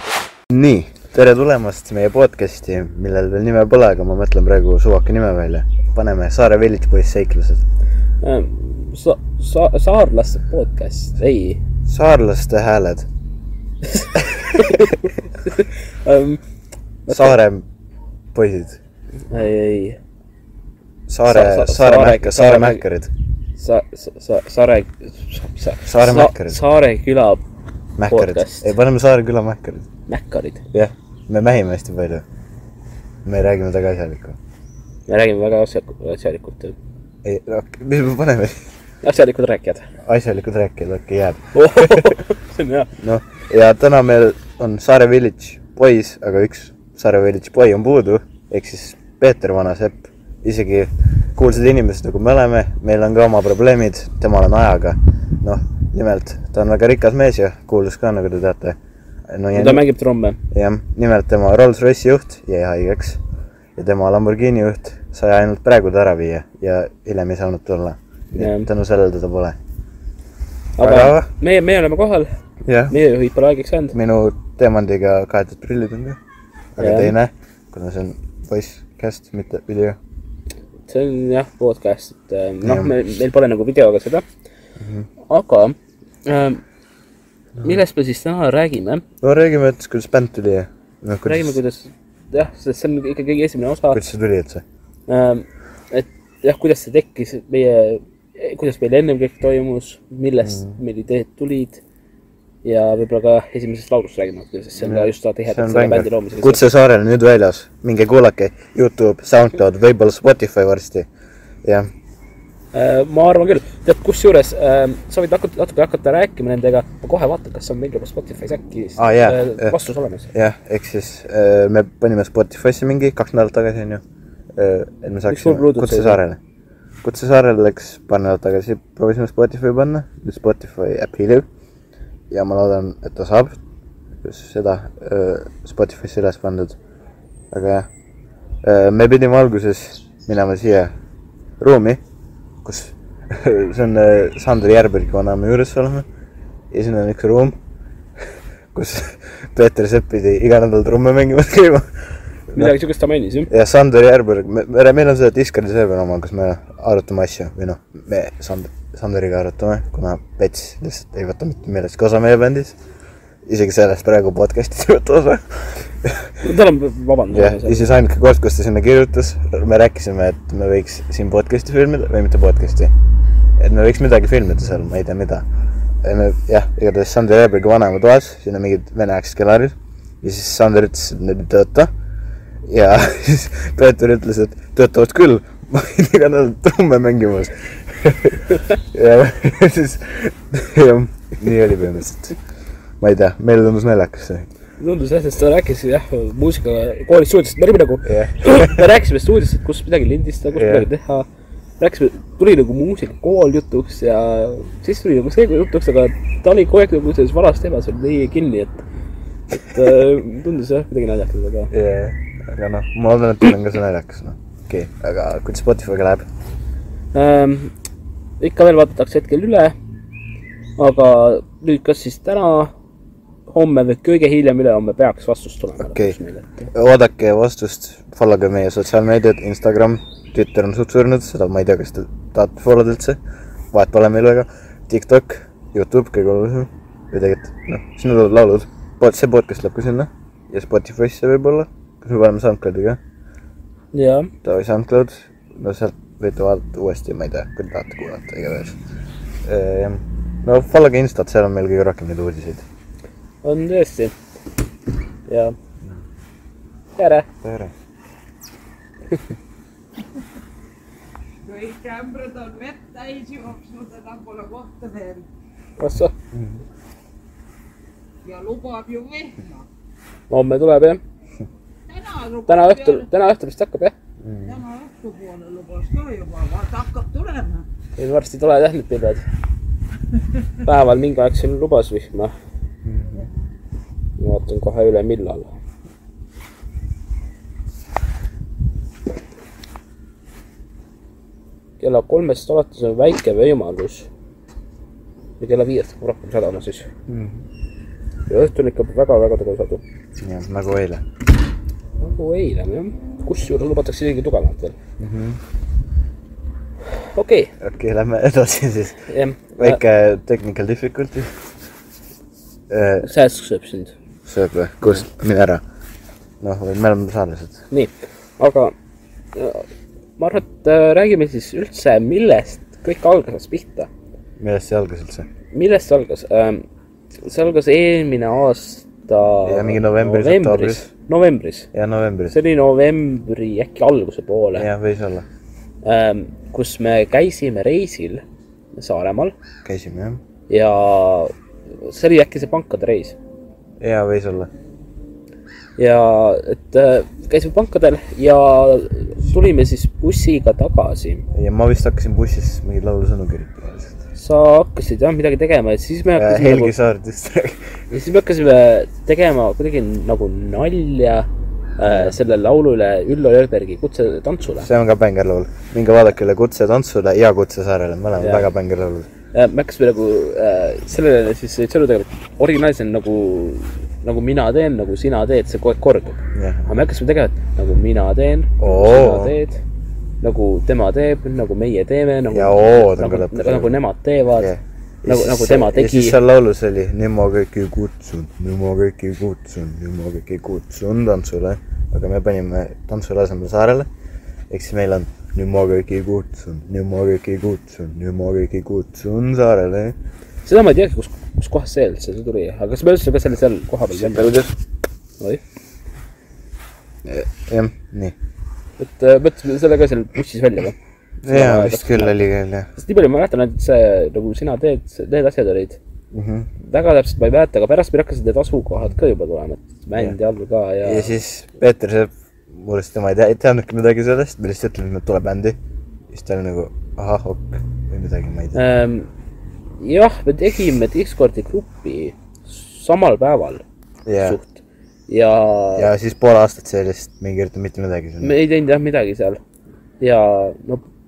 nii , tere tulemast meie podcasti , millel veel nime pole , aga ma mõtlen praegu suvaka nime välja . paneme Saare Villitpoiss seiklused . Ähm, Sa- , sa- , saarlaste podcast , ei saarlaste hääled , um, . saare poisid , ei , ei , saare Sa- , sa- saare saare- mähka , saare saare- mähkarid , sa- , sa- , sa- , Saare sa, , Saare mäkkarid. Saare küla mähkarid Podcast. . ei , paneme Saare küla mähkarid . mäkkarid . jah , me mähime hästi palju . me räägime väga asjalikku . me räägime väga asjalikult , asjalikult , ei , no mis me paneme , asjalikud rääkijad . asjalikud rääkijad , okei , jääb . see on hea . noh , ja täna meil on Saare Village Boys , aga üks Saare Village Boy on puudu , ehk siis Peeter Vanasepp . isegi kuulsad inimesed , nagu me oleme , meil on ka oma probleemid , temal on ajaga . noh , nimelt ta on väga rikas mees ja kuulus ka , nagu te teate . no ja ta mängib tromme . jah , nimelt tema Rolls-Royce'i juht jäi haigeks ja tema Lamborghini juht sai ainult praegu ta ära viia ja hiljem ei saanud tulla . Jah. tänu sellele teda pole . aga Aga- meie , meie oleme kohal , jah meie juhid pole haigeks jäänud . minu teemandiga kaetud prillid on ka , aga Jah. ja. teine , kuna see on voicecast , mitte video . see on jah , podcast , et ähm, noh , Jah. Mhm. me , meil pole nagu videoga seda mm . -hmm. aga ähm, millest me siis täna räägime ? no räägime , et kuidas bänd tuli ja noh , räägime , kuidas , kuidas jah , sest see on ikka kõige esimene osa , kuidas see tuli üldse . ähm, et jah , kuidas see tekkis , meie , kuidas meil ennem kõik toimus , millest mm -hmm. meil ideed tulid ja võib-olla ka esimesest laulust räägime , sest see on ka just see tihedalt on selle bändi bäng loomisega . seotud. Kutse saarel nüüd väljas , minge kuulake Youtube , SoundCloud , võib-olla Spotify varsti . jah , Äh, ma arvan küll , tead , kusjuures äh, sa võid hakata , natuke hakata rääkima nendega , ma kohe vaatan , kas on meil juba Spotify's äkki Aa, Ah, jaa, äh, jah. vastus olemas . jah , ehk siis äh, me panime Spotify'sse mingi kaks nädalat tagasi , onju . et me sul saaksime Bluetoothi Kutse oli? saarele . Kutse saarele läks paar nädalat tagasi , proovisime Spotify panna , nüüd Spotify äpp hiljab . ja ma loodan , et ta saab seda äh, Spotify'sse üles pandud . aga jah äh, , me pidime alguses minema siia ruumi , kus see on äh, Sandri Järbergi vanaema juures oleme ja siin on üks ruum , kus Peeter Sepp pidi iga nädal trumme mängimas käima . midagi siukest ta mainis , jah . ja Sander Järberg , me , me , meil on see Discordi server oma , kus me arutame asju või noh , me Sand- , Sanderiga arutame , kuna Pets lihtsalt ei võta mitte millestki osa meie bändis . isegi sellest praegu podcast'is ei võta osa . tal on , vabandust jah , ja . siis ainuke kord , kus ta sinna kirjutas , me rääkisime , et me võiks siin podcast'i filmida või mitte podcast'i . et me võiks midagi filmida seal , ma ei tea , mida . jah , igatahes Sander Järbergi vanaema toas , siin on mingid veneaegsed kelarid ja siis Sander ütles , et need ei tööta . ja siis Peeter ütles , et töötavad küll , ma käin iga nädal trumme mängimas . ja siis , jah , nii oli põhimõtteliselt . ma ei tea , meile tundus naljakas see . tundus jah , sest ta rääkis jah , muusika koolis stuudios , me olime nagu Jah. me rääkisime stuudios , et kus midagi lindistada , kus Jah. midagi teha . rääkisime , tuli nagu muusikakool jutuks ja siis tuli nagu see jutuks , aga ta oli kogu aeg nagu selles vanas teemas oli nii kinni , et , et äh, tundus jah , midagi naljakas , aga jajah , aga noh , ma loodan , et teil on ka see naljakas , noh . okei okay. , aga kuidas Spotify'ga läheb ? ähm, . ikka veel vaadatakse hetkel üle . aga nüüd , kas siis täna , homme või kõige hiljem ülehomme peaks vastus tulema Okei. lõpuks meile , et oodake vastust , follow ge meie sotsiaalmeediat , Instagram , Twitter on suht surnud , seda ma ei tea , kas te tahate follow da üldse , vahet pole meil väga . TikTok , Youtube kõige olulisem või tegelikult noh , sinna tulevad laulud , see podcast läheb ka sinna ja Spotify'sse võib-olla , kas me paneme SoundCloudi ka ? jah , Davai SoundCloud , no sealt võite vaadata uuesti , ma ei tea , kui te tahate kuulata , igatahes . no follow ge Instat , seal on meil kõige rohkem neid uudiseid . on tõesti . ja tere . tere . kõik ämbrad on vett täis jooksnud ja tal pole kohta veel kas sa , ja lubab ju vihma . homme tuleb jah ? täna lubab täna õhtul , täna õhtul vist hakkab jah ? täna õhtupoole lubas ka juba , vaata hakkab tulema . ei varsti tulevad jah need pilved . päeval mingi aeg seal lubas vihma . ma vaatan kohe üle , millal . kella kolmest alates on väike võimalus ja kella viiest hakkab rohkem sadama siis . ja õhtul ikka väga-väga tugev sadu . jah , nagu eile . nagu eile jah , kusjuures lubatakse isegi tugevamat veel . Mhm. okei , okei okay, , lähme edasi siis . jah . väike technical difficulty . Äh, sääsk sööb Äh, sind . sööb või ? kus ? mine ära . noh , me oleme sarnased . nii , aga äh, ma arvan , et äh, räägime siis üldse , millest kõik algas pihta . millest see algas üldse ? millest see algas ähm, ? see algas eelmine aasta . Ja mingi novembris, novembris , novembris , jah , novembris . see oli novembri äkki alguse poole , jah , võis olla . ähm, kus me käisime reisil Saaremaal käisime jah . ja see oli äkki see pankade reis jaa , võis olla . ja et äh, käisime pankadel ja tulime siis bussiga tagasi ja ma vist hakkasin bussis mingeid laulusõnu kirjutama lihtsalt . sa hakkasid jah midagi tegema ja siis me hakkasime Helgi nagu, Saar distract . ja siis me hakkasime tegema kuidagi nagu nalja äh, selle laulu üle Üllo Jörbergi kutsetantsule . see on ka bängarlaul . minge vaadake üle Kutse tantsule ja Kutse saarele , mõlemad Jah. väga bängarlaulud . me hakkasime nagu äh, sellele siis sõnu tegema , et originaalselt nagu , nagu mina teen , nagu sina teed , see kogu aeg kordub . jah . aga me hakkasime tegema , et nagu mina teen , nagu Oo. sina teed , nagu tema teeb , nagu meie teeme , nagu Ja ood on ka nagu, lõpus. nagu, nagu nemad teevad Jah. yeah. , nagu , nagu tema ja siis tegi . seal laulus oli , nüüd ma kõiki kutsun , nüüd ma kõiki kutsun , nüüd ma kõiki kutsun tantsule . aga me panime tantsule asemel saarele . ehk siis meil on nüüd ma kõiki kutsun , nüüd ma kõiki kutsun , nüüd ma kõiki kutsun saarele . seda ma ei teagi , kus , kus kohas see üldse see tuli , aga kas me üldse ka selle seal koha peal teeme ? kuidas ? oih , jah , nii . et äh, mõtlesime selle ka seal bussis välja või ? jaa , vist küll . oli küll jah sest nii palju ma mäletan , et see nagu sina teed , need asjad olid , mm . -hmm. väga täpselt ma ei mäleta , aga pärast meil hakkasid need asukohad ka juba tulema , et mändi all ka ja, ja ja . siis Peeter Sepp , mulle ütles , tema ei tea , ei teadnudki midagi sellest , ma lihtsalt ütlen , et tuleb bändi . siis ta oli nagu ahah , ok , või midagi , ma ei tea . Ähm, jah , me tegime Discordi grupi samal päeval ja , suht ja, ja ja siis pool aastat see lihtsalt , me ei kirjutanud mitte midagi sinna me ei teinud jah midagi seal ja no